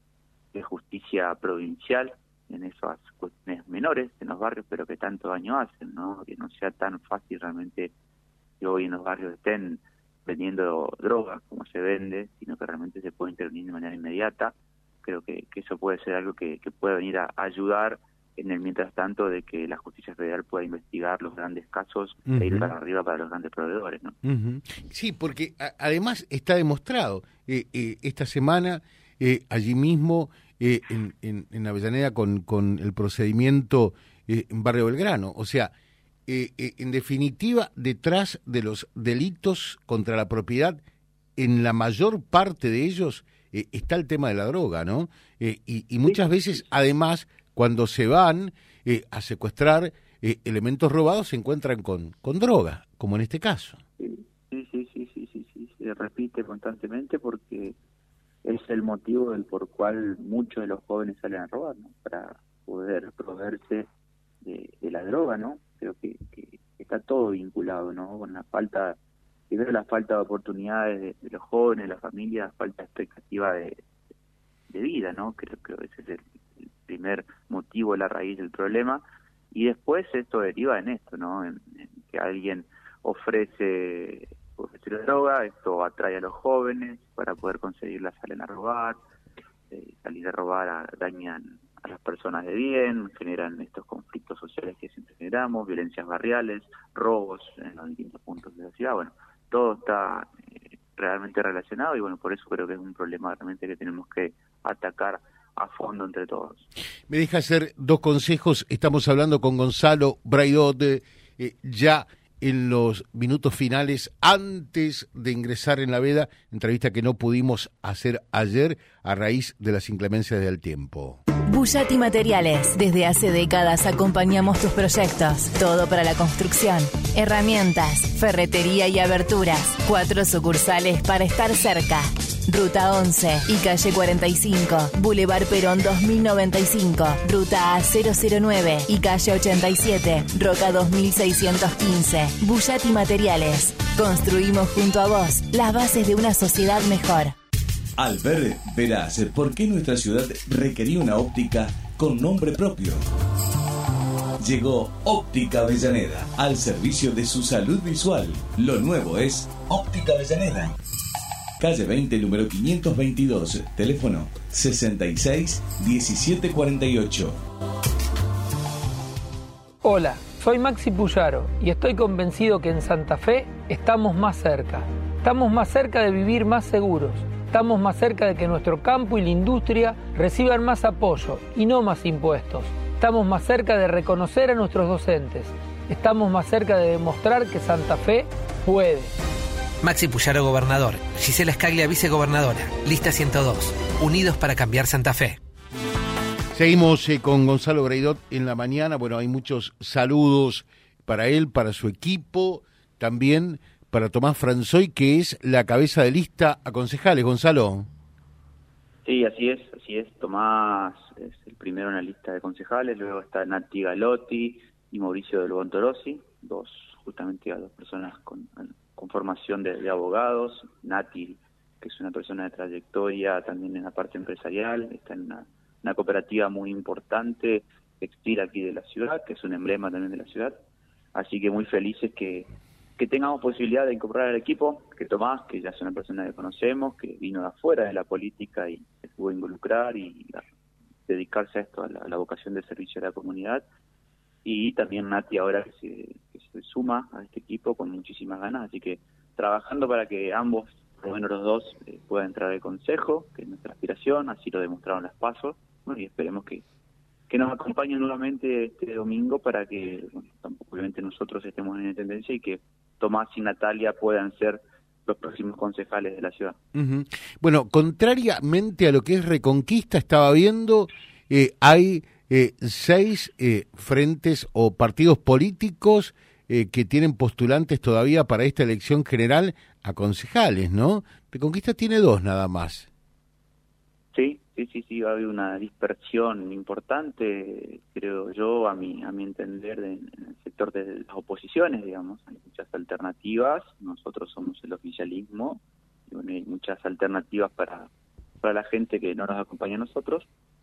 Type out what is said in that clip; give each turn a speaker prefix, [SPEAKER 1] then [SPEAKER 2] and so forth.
[SPEAKER 1] justicia provincial en esas cuestiones menores en los barrios, pero que tanto daño hacen, ¿no? Que no sea tan fácil realmente que hoy en los barrios estén vendiendo drogas como se vende, sino que realmente se puede intervenir de manera inmediata. Creo que, que eso puede ser algo que, que puede venir a ayudar en el mientras tanto de que la justicia federal pueda investigar los grandes casos e ir para arriba para los grandes proveedores. ¿no?
[SPEAKER 2] Sí, porque además está demostrado eh, eh, esta semana eh, allí mismo en, en, Avellaneda con, con el procedimiento en Barrio Belgrano. O sea, en definitiva, detrás de los delitos contra la propiedad, en la mayor parte de ellos está el tema de la droga, ¿no? y, y muchas veces, además, cuando se van eh, a secuestrar eh, elementos robados se encuentran con, con droga, como en este caso.
[SPEAKER 1] Sí, sí, sí, sí, sí, sí, se repite constantemente porque es el motivo del por cual muchos de los jóvenes salen a robar, ¿no? Para poder proveerse de, la droga, ¿no? Creo que, está todo vinculado, ¿no? Con la falta, primero la falta de oportunidades de, los jóvenes, de las familias, falta de expectativa de, de vida, ¿no? Creo que ese es el, primer motivo, la raíz del problema, y después esto deriva en esto, ¿no? En, que alguien ofrece, ofrece droga, esto atrae a los jóvenes para poder conseguirla, salen a robar, eh, salir a robar dañan a las personas de bien, generan estos conflictos sociales que siempre generamos, violencias barriales, robos en los distintos puntos de la ciudad, bueno, todo está eh, realmente relacionado y bueno, por eso creo que es un problema realmente que tenemos que atacar a fondo entre todos.
[SPEAKER 2] Me deja hacer dos consejos. Estamos hablando con Gonzalo Braidot, eh, ya en los minutos finales antes de ingresar en la veda, entrevista que no pudimos hacer ayer a raíz de las inclemencias del tiempo.
[SPEAKER 3] Bullati Materiales. Desde hace décadas acompañamos tus proyectos. Todo para la construcción. Herramientas, ferretería y aberturas. Cuatro sucursales para estar cerca. Ruta 11 y calle 45, Boulevard Perón 2095, Ruta A009 y calle 87, Roca 2615. Bullati Materiales. Construimos junto a vos las bases de una sociedad mejor.
[SPEAKER 4] Al ver, verás por qué nuestra ciudad requería una óptica con nombre propio. Llegó Óptica Avellaneda al servicio de su salud visual. Lo nuevo es Óptica Avellaneda. Calle 20, número 522, teléfono 66 1748.
[SPEAKER 5] Hola, soy Maxi Puyaro y estoy convencido que en Santa Fe estamos más cerca. Estamos más cerca de vivir más seguros Estamos más cerca de que nuestro campo y la industria reciban más apoyo y no más impuestos. Estamos más cerca de reconocer a nuestros docentes. Estamos más cerca de demostrar que Santa Fe puede.
[SPEAKER 6] Maxi Puyaro, gobernador. Gisela Escaglia, vicegobernadora. Lista 102. Unidos para cambiar Santa Fe.
[SPEAKER 2] Seguimos eh, con Gonzalo Greidot en la mañana. Bueno, hay muchos saludos para él, para su equipo. También para Tomás Franzoy, que es la cabeza de lista a concejales. Gonzalo.
[SPEAKER 1] Sí, así es, así es. Tomás es el primero en la lista de concejales, luego está Nati Galotti y Mauricio del Bontorosi, dos, justamente dos personas con, formación de, abogados. Nati, que es una persona de trayectoria también en la parte empresarial, está en una, cooperativa muy importante, textil aquí de la ciudad, que es un emblema también de la ciudad. Así que muy felices que, que tengamos posibilidad de incorporar al equipo, que Tomás, que ya es una persona que conocemos, que vino de afuera de la política y se pudo involucrar y dedicarse a esto, a la, vocación de servicio a la comunidad. Y también Nati ahora que se, suma a este equipo con muchísimas ganas, así que trabajando para que ambos, por lo menos los dos, eh, puedan entrar al consejo, que es nuestra aspiración, así lo demostraron las pasos, y esperemos que, que nos acompañen nuevamente este domingo para que, bueno, obviamente nosotros estemos en tendencia y que Tomás y Natalia puedan ser los próximos concejales de la ciudad.
[SPEAKER 2] Bueno, contrariamente a lo que es Reconquista, estaba viendo, eh, hay eh, seis eh, frentes o partidos políticos que tienen postulantes todavía para esta elección general a concejales, ¿no? Reconquista tiene dos nada más.
[SPEAKER 1] Sí, Sí, sí, sí, va a haber una dispersión importante, creo yo, a mi, a mi entender, en el sector de las oposiciones, digamos. Hay muchas alternativas, nosotros somos el oficialismo, y hay muchas alternativas para, para la gente que no nos acompaña a nosotros,